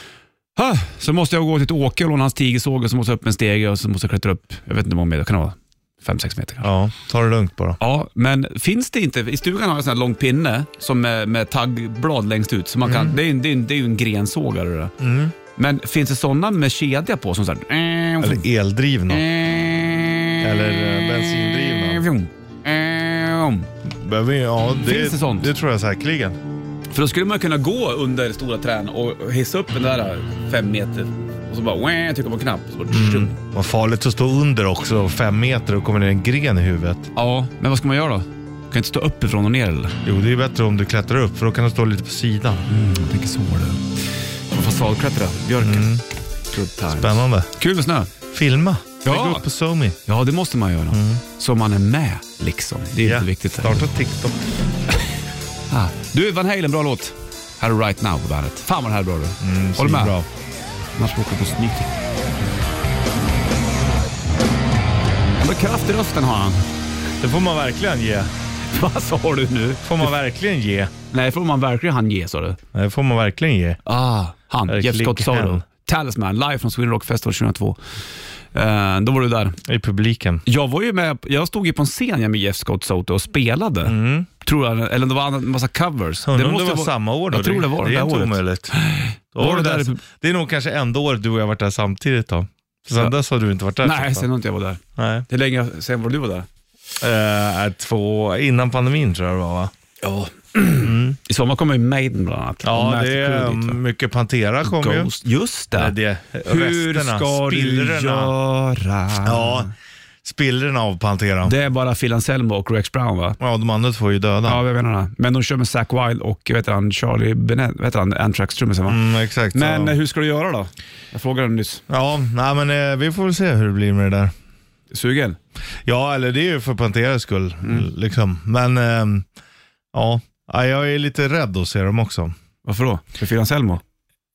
Ah, så måste jag gå till ett åker och låna hans tigersåg och så måste jag upp en stege och så måste jag klättra upp, jag vet inte hur många meter, kan det vara 5-6 meter kanske. Ja, ta det lugnt bara. Ja, men finns det inte, i stugan har jag en sån här lång pinne som med, med taggblad längst ut, så man kan, det är ju en, det är en, det är ju en grensågare det där. Men finns det sådana med kedja på som såhär... Eller Mm. eldrivna. Eller eh, bensindrivna. Behöver, ja, det, Mm. Finns det sånt? Det tror jag säkerligen. För då skulle man kunna gå under stora trän och hissa upp den där fem meter och så bara wah, trycka på en knapp. Så bara, tjum. Vad farligt att stå under också, fem meter och kommer ner en gren i huvudet. Ja, men vad ska man göra då? Kan jag inte stå uppifrån och ner eller? Jo, det är bättre om du klättrar upp för då kan du stå lite på sidan. Mm, Jag tänker så du. Fasadklättra, björken. Good times. Spännande. Kul med snö. Filma. Ja. Lägg upp på SoMe. Ja, det måste man göra. Så man är med liksom. Det är Ja. viktigt. Starta TikTok. Ah. Du, Van Halen, bra låt. Här är Right Now på bandet. Fan vad Mm, det här är bra du. Håller du med? Bra. Annars åker du på snyting. Ändå kraft i rösten har han. Det får man verkligen ge. Vad sa du nu? Får man verkligen ge. Nej, får man verkligen han ge sa du? Nej, Det får man verkligen ge. Ah, han. Erik Jeff Scott Lickhan. Sorrow. Talisman, live från Sweden Rock Festival 2002. Eh, då var du där. I publiken. Jag var ju med, jag stod ju på en scen med Jeff Scott Soto och spelade. Tror jag, eller det var en massa covers. Mm. Undrar om det måste var vara- samma år då? Jag tror det var det, Det är där inte året. omöjligt. Då Var var det det, där i där, pub- det är nog kanske enda året du och jag varit där samtidigt då. Sen Ja. dess har du inte varit där. Nej, så fall. sen har inte jag var där. Nej. Det är länge sen var du var där. Eh, två, innan pandemin tror jag det var va? Ja. I sommar kommer ju Maiden bland annat. Och Ja, Master det är Crew dit, va? um, mycket Pantera kom ju. Ghost. Just Det det. är det. Hur Resterna, ska du spillrorna. göra? Ja, spillrorna av Pantera. Det är bara Phil Anselmo och Rex Brown va? Ja, de andra två är ju döda. Ja, jag menar det. Men de kör med Zack Wilde och vet han, Charlie Bennett, vet han, Anthrax-trummisen va? Mm, exakt. Men eh, ja, hur ska du göra då? Jag frågade dem nyss. ja nej, men eh, vi får väl se hur det blir med det där. Sugen? Ja, eller det är ju för Panteras skull. Liksom. Men ehm, ja, Ja, jag är lite rädd att se dem också. Varför då? För Phil Anselmo?